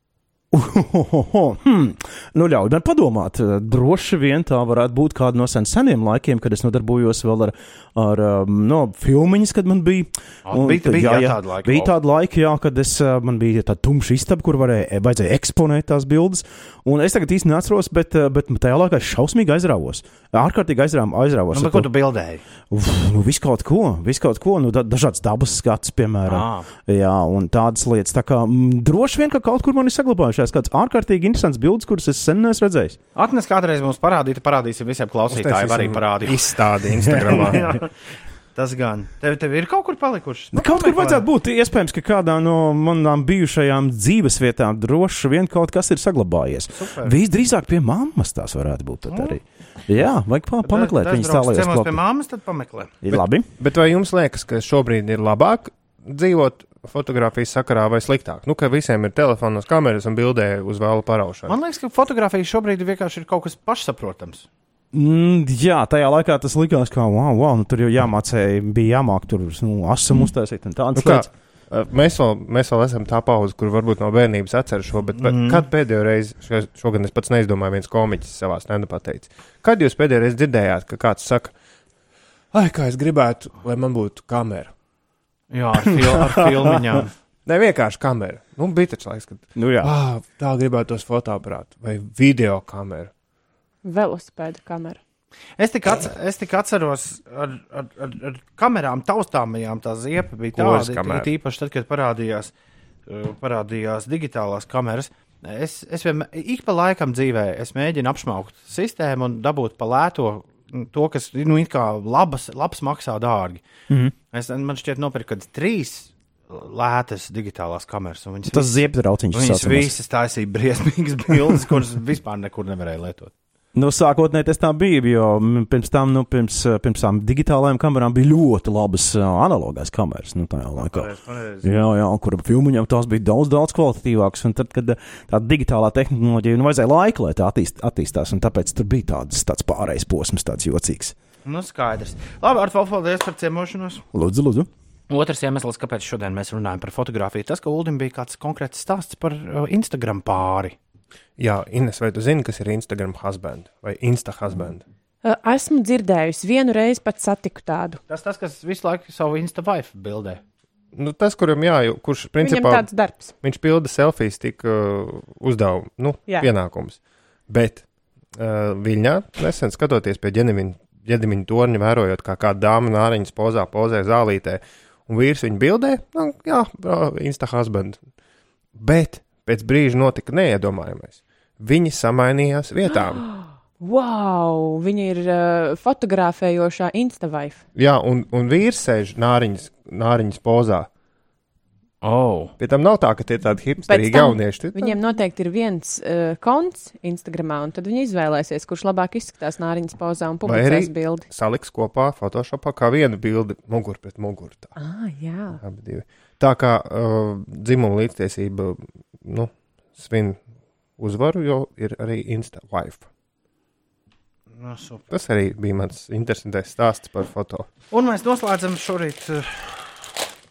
Ohoho, Hmm. Nu, ļauj man padomāt. eh, Droši vien tā varētu būt kāda no sen seniem laikiem, kad es nodarbojos vēl ar, ar um, no, filmiņas, kad man bija. Ah, bija- bija, jā, tāda laika, bija vau. tāda laika, jā, kad es, uh, man bija tāda tumša istaba, kur varēja, eh, vajadzēja eksponēt tās bildes. Un es tagad īsti neatceros, bet, uh, bet tajā laikā es šausmīgi aizrāvos. Ārkārtīgi aizrām, aizrāvos. Nu, ar bet ko tu bildēji? Uf, nu, visu kaut ko, visu kaut ko, nu, da, dažādas dabas skats, piemēram. Ā. Jā, un tādas lietas. Tā kā mm, droši vien, ka kaut kur man ir saglabājušās kāds ārkārtīgi interesants bildes, kuras es sen neesmu redzējis. Atnes kādreiz mums parādīt, parādīsim visiem klausītājiem, arī parādīt. Izstādi Instagramā. Jā, Tas gan. Tev, tev ir kaut kur palikušas. Nu, kaut kur vajadzētu būt. Iespējams, ka kādā no manām bijušajām dzīvesvietām droši vien kaut kas ir saglabājies. Super. Visdrīzāk pie mammas tās varētu būt tad arī. Jā, vajag pa, pameklēt viņas tālākajos Cemos pie klopiem. māmas, tad pameklē. Ir Labi. Bet vai jums liekas, ka šobrīd ir labāk dzīvot fotografijas sakarā vai sliktāk? Nu, ka visiem ir telefonos kameras un bildē uz vēlu paraušanu. Man liekas, ka fotografija šobrīd vienkārši ir kaut kas pašsaprotams. Mm, jā, tajā laikā tas likās, ka wow, wow, nu, tur jau jāmācīja, bija jāmāk tur nu, asam uztaisīt un tādas Nu, kā, lietas. eh, mēs, vēl, mēs vēl esam tā pauze, kur varbūt no bērnības atceros šo, bet mm. kad pēdējo reizi, šo- šogad es pats neizdomāju, viens komiķis savā standā pateica, kad jūs pēdējo reizi dzirdējāt, ka kāds saka, ah, kā es gribētu, lai man būtu kamera. Jā, ar, fil ar filmiņām. Ne vienkārši kamera. Nu, bija taču laiks, kad Nu, jā. ah, tā gribētu tos fotoaparātu vai video kameru. Velospēda kamera. Es tik, atce, es tik atceros, ar, ar, ar, ar kamerām taustāmajām tā ziepa bija Kuras tāda. kamera? Kamera. Tīpaši tad, kad parādījās, uh, parādījās digitālās kameras. Es, es vienmēr, ik pa laikam dzīvē, es mēģinu apšaukt sistēmu un dabūt pa lēto mm, to, kas, nu, it kā labas, labs maksā dārgi. Mm -hmm. es, man šķiet, nopirku kad trīs lētas digitālās kameras. un Viņas Tas ziepes rauciņš. Viņas saucamais. visas taisīja briesmīgas bildes, kuras vispār nekur nevarēja lietot. Nu, sākotnēji tas tā bija, jo mm, pirms tam, nu, pirms, eh, pirms tam digitālajām kamerām bija ļoti labas eh, analogās kameras. Nu, tajā laikā. Jā, jā, un kur filmuņam tās bija daudz, daudz kvalitatīvākas. Un tad, kad eh, tā digitālā tehnoloģija, nu, vajadzēja laiku, lai tā attīst, attīstās, un tāpēc tur bija tāds, tāds pārējais posms, tāds jocīgs. Nu, skaidrs. Labi, ar to paldies par ciemošanos. Lūdzu, lūdzu. Otrs iemesls, kāpēc šodien mēs runājam par fotografiju, tas, ka Ulim bija kāds konkrēts stāsts par uh, Instagram pāri. Jā, Ines, vai tu zini, kas ir Instagram husband vai Insta husband? Uh, Esmu dzirdējusi, vienu reizi pat satiku tādu. Tas tas, kas visu laiku savu Instagram bildē. Nu, tas, kuram jā, jo- kurš Viņam principā tāds darbs. viņš pilda selfijas, tik uh, uzdevuma, nu, Jā. pienākums. Bet uh, Viņā nesen skatoties pie ģenēmiņa torņa, vērojot, kā kāda dāma nāriņas pozā, pozē zālītē, un vīrs viņu bildē, nu, jā, insta husband. Bet pēc brīža notika neiedomājamais. Viņi samainījās vietām. Wow! Viņa ir uh, fotografējošā Instavife. Jā, un, un vīrs sēž nāriņas, nāriņas pozā. Oh. Pie tam nav tā, ka tie ir tādi hipsteri, tam jaunieši. tie tā- Viņiem noteikti ir viens uh, konts Instagramā, un tad viņi izvēlēsies, kurš labāk izskatās nāriņas pozā un Vai publicēs bildi. saliks kopā Photoshopā kā vienu bildi, muguru pret muguru. Tā, Ah, jā. abi divi. tā kā uh, dzimuma līdztiesība nu, svin uzvaru, jo ir arī Insta Life. Nu, super. Tas arī bija mans interesants stāsts par foto. un mēs noslēdzam šorīt uh,